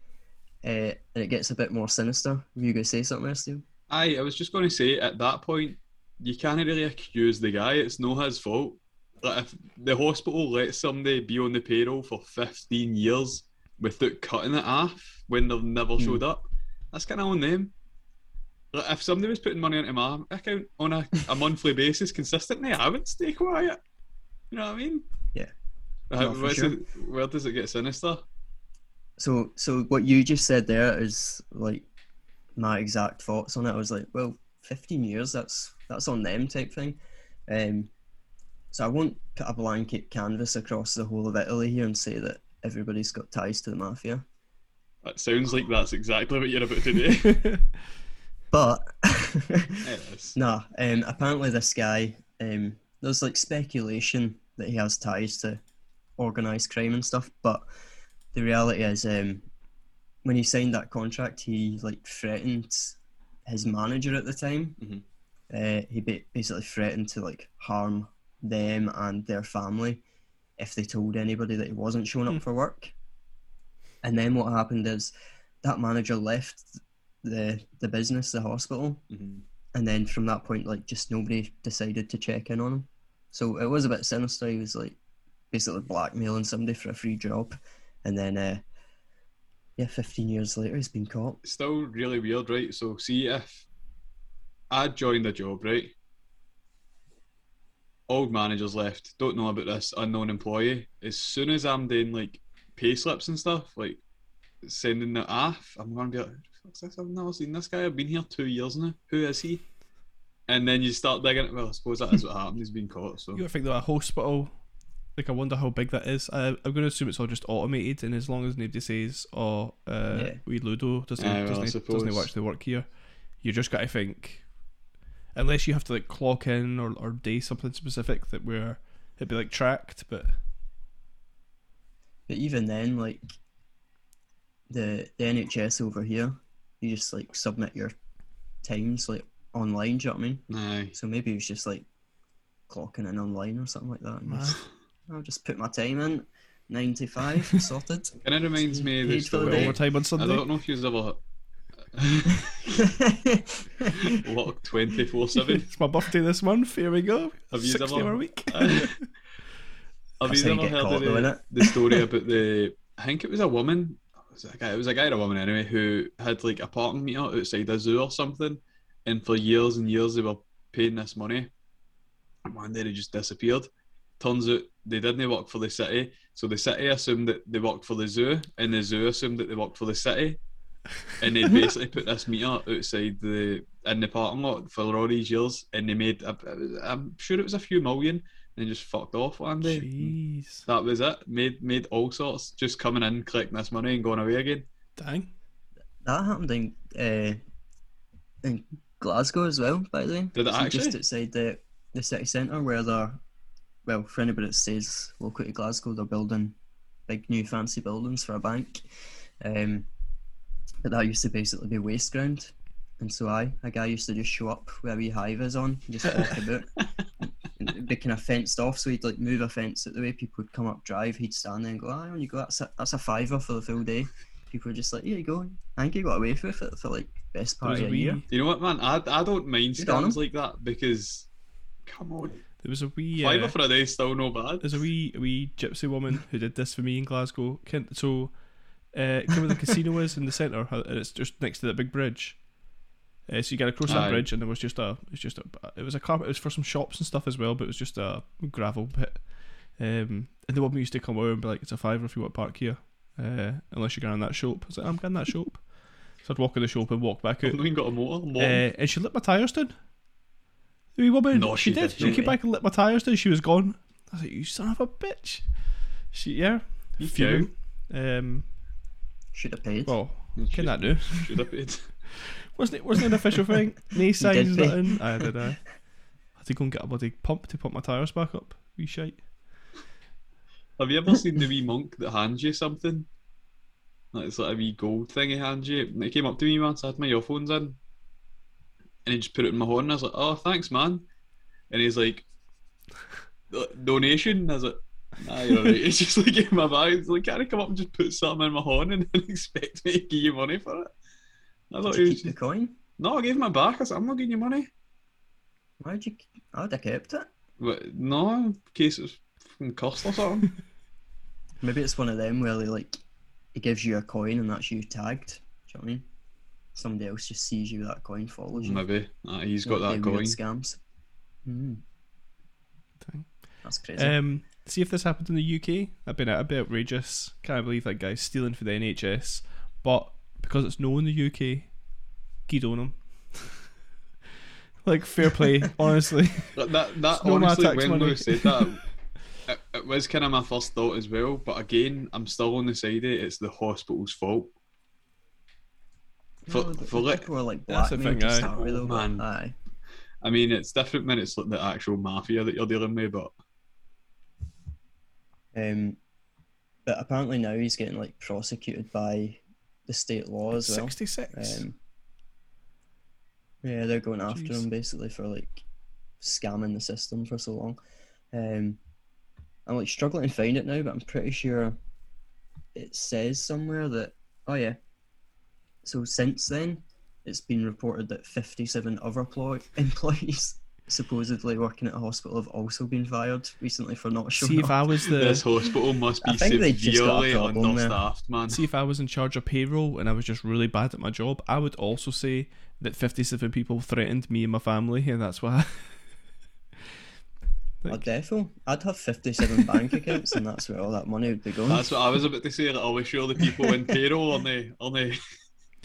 and it gets a bit more sinister. Were you going to say something else, Steve? Aye, I was just going to say at that point, you can't really accuse the guy. It's no his fault. Like if the hospital lets somebody be on the payroll for 15 years without cutting it off when they've never Hmm. showed up, that's kind of on them. Like if somebody was putting money into my account on a, a monthly basis consistently, I would stay quiet. You know what I mean? Yeah. Uh, No, for what's sure. it- where does it get sinister? So, so what you just said there is like my exact thoughts on it. I was like, well, fifteen years—that's that's on them type thing. Um, so I won't put a blanket canvas across the whole of Italy here and say that everybody's got ties to the mafia. That sounds like that's exactly what you're about to do. But It is. Nah, um, apparently this guy, um, there's like speculation that he has ties to organised crime and stuff, but the reality is, um, when he signed that contract, he like threatened his manager at the time. Mhm. Uh, he ba- basically threatened to like harm them and their family if they told anybody that he wasn't showing Hmm. up for work. And then what happened is that manager left the the business, the hospital, Mhm. and then from that point, like just nobody decided to check in on him. So it was a bit sinister. He was like basically blackmailing somebody for a free job, and then uh, yeah, fifteen years later, he's been caught. still really weird, right? So, see if I joined a job, right? Old manager's left, don't know about this unknown employee. As soon as I'm doing like pay slips and stuff, like sending the off, I'm gonna be like, Fuck's this? I've never seen this guy. I've been here two years now. Who is he? And then you start digging. Well, I suppose that is what happened. He's been caught. So You gotta think that a hospital, like I wonder how big that is. I, I'm gonna assume it's all just automated, and as long as nobody says, "Oh, uh, Yeah. we Ludo doesn't Aye, well, I doesn't, doesn't suppose. watch the work here," you just gotta think. Unless you have to like clock in or or day something specific that we're it'd be like tracked, but But even then, like the the NHS over here, you just like submit your times like online. Do you know what I mean? aye, So maybe he was just like clocking in online or something like that. And Aye. just, I'll just put my time in, ninety five, sorted. and it reminds me of the Paid for the story. day. overtime on I Sunday. don't know if you've ever locked twenty four seven. it's my birthday this month. Here we go. Have you Six day ever- a week. Have That's you how you ever get heard caught, of though, the, innit? the story about the? I think it was a woman. Was it a guy? It was a guy and a woman anyway who had like a parking meter outside a zoo or something, and for years and years they were paying this money, and one day they just disappeared. Turns out they didn't work for the city, so the city assumed that they worked for the zoo, and the zoo assumed that they worked for the city, and they basically put this meter outside the in the parking lot for all these years, and they made a, I'm sure it was a few million, and just fucked off one day. Jeez. That was it. Made made all sorts, just coming in, collecting this money, and going away again. Dang. That happened in uh, in Glasgow as well, by the way. Did it So Just actually? outside the, the city centre where they're, well, for anybody that stays local to Glasgow, they're building big new fancy buildings for a bank. Um, but that used to basically be waste ground. And so I, a guy used to just show up with a wee high vis on, and just walk about. And it'd be kind of fenced off, so he'd like move a fence out the way. People would come up, drive, he'd stand there and go, ah, when you go, that's a, that's a fiver for the full day. People were just like, here you go. I think he got away with it for like best There part was, of a a wee, year. there You know what, man? I, I don't mind Good on 'em. scams like that because, come on, was a wee. fiver uh, for a day is still no bad. there's a wee a wee gypsy woman who did this for me in Glasgow. Ken, so, uh, kind of where the casino is in the centre, uh, and it's just next to that big bridge. Uh, so you get across that Aye. bridge, and there was just a, it's just a, it was a carpet. It was for some shops and stuff as well, but it was just a gravel pit. Um, and the woman used to come over and be like, "It's a fiver if you want to park here, uh, unless you're going on that shop." I was like, "I'm going that shop." So I'd walk in the shop and walk back out. I've not even got a motor. I'm walking. Uh, and she lit my tyres down. The wee woman. Um, No, she, she did. did She not. came back and lit my tyres down. She was gone. I was like, you son of a bitch. She, yeah. You fuming. Um, Should have paid. well, You can should- that do? should have paid. Wasn't it, wasn't it an official thing? No signs, pay. nothing. I did, I. I had to go and get a bloody pump to pump my tyres back up. Wee shite. Have you ever seen the wee monk that hands you something? Like it's like a wee gold thing he hands you. And it came up to me once, I had my earphones in. And he just put it in my horn and I was like, Oh thanks man And he's like donation and I was like Nah, you're right. It's just like in my bag. It's like, can I come up and just put something in my horn and then expect me to give you money for it? I Did thought he you was keep the just, coin? no, I gave him my back. I said, I'm not giving you money. Why'd you? I would have kept it. But no, in case it was fucking cost or something. Maybe it's one of them where they like, it gives you a coin and that's you tagged. Do you know what I mean? Somebody else just sees you with that coin, follows you. Maybe. Nah, he's got Like that the weird going. Scams. Mm, Dang. that's crazy. Um, see if this happened in the UK. I've been I'd be outrageous. Can't believe that guy's stealing for the NHS. But because it's no in the UK, good on him. like fair play, honestly. That that, that It's no matter honestly, tax when money. Lewis said that, it, it was kind of my first thought as well. But again, I'm still on the side of it. It's the hospital's fault. For, No, the- for the eh? like, people are like That's the blackmailed thing, to aye. start with, Oh, though. man. Aye. I mean, it's different when it's like the actual mafia that you're dealing with. But Um, but apparently now he's getting like prosecuted by the state law as well. Sixty six. Um, yeah, they're going after Jeez. him basically for like scamming the system for so long. Um, I'm like struggling to find it now, but I'm pretty sure it says somewhere that oh yeah. So since then, it's been reported that 57 other ploy- employees supposedly working at a hospital have also been fired recently for not showing see if up. I was this the hospital must I be think they've just got a severely problem there. understaffed, man. see if I was in charge of payroll and I was just really bad at my job. I would also say that fifty seven people threatened me and my family, and that's why. I'd defo. I'd have 57 bank accounts, and that's where all that money would be going. That's what I was about to say. Like, are we sure the people in payroll are they are they